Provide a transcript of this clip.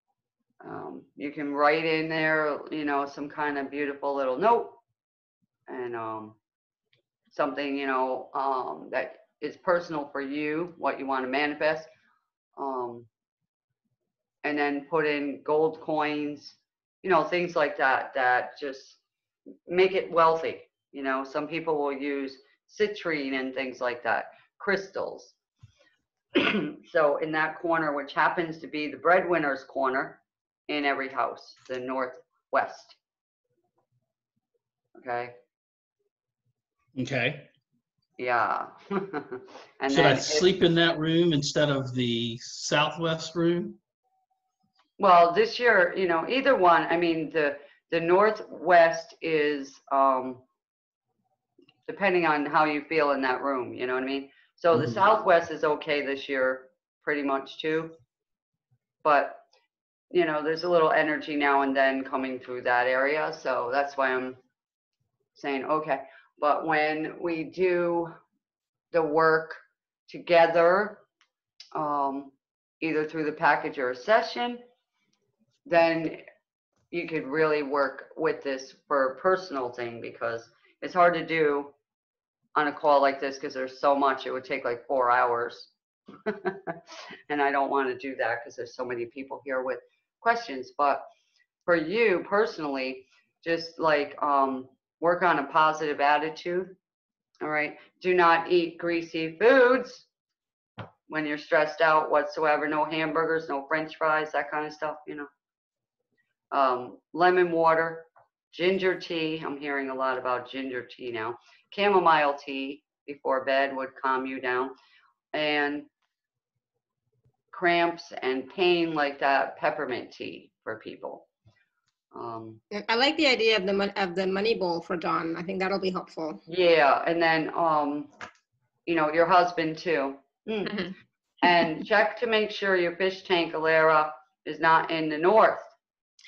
Um, you can write in there, you know, some kind of beautiful little note and um, something, you know, um, that is personal for you, what you want to manifest. Um, and then put in gold coins, you know, things like that, that just make it wealthy. You know, some people will use citrine and things like that, crystals. so in that corner, which happens to be the breadwinner's corner in every house, the northwest. Okay. Okay. Yeah. and Should I sleep in that room instead of the southwest room? Well, this year, you know, either one, I mean, the, the northwest is, um, depending on how you feel in that room, you know what I mean? So the Mhm. southwest is okay this year, pretty much too. But, you know, there's a little energy now and then coming through that area, so that's why I'm saying, okay. But when we do the work together, um, either through the package or a session, then you could really work with this for a personal thing because it's hard to do on a call like this because there's so much. It would take like four hours. and I don't want to do that because there's so many people here with questions. But for you personally, just like um, work on a positive attitude. All right. Do not eat greasy foods when you're stressed out whatsoever. No hamburgers, no french fries, that kind of stuff, you know. Um, lemon water, ginger tea. I'm hearing a lot about ginger tea now. Chamomile tea before bed would calm you down. And cramps and pain like that, peppermint tea for people. Um, I like the idea of the mon- of the money bowl for Don. I think that'll be helpful. yeah, and then um, you know, your husband too. Mm. Mhm. And check to make sure your fish tank Alara is not in the north.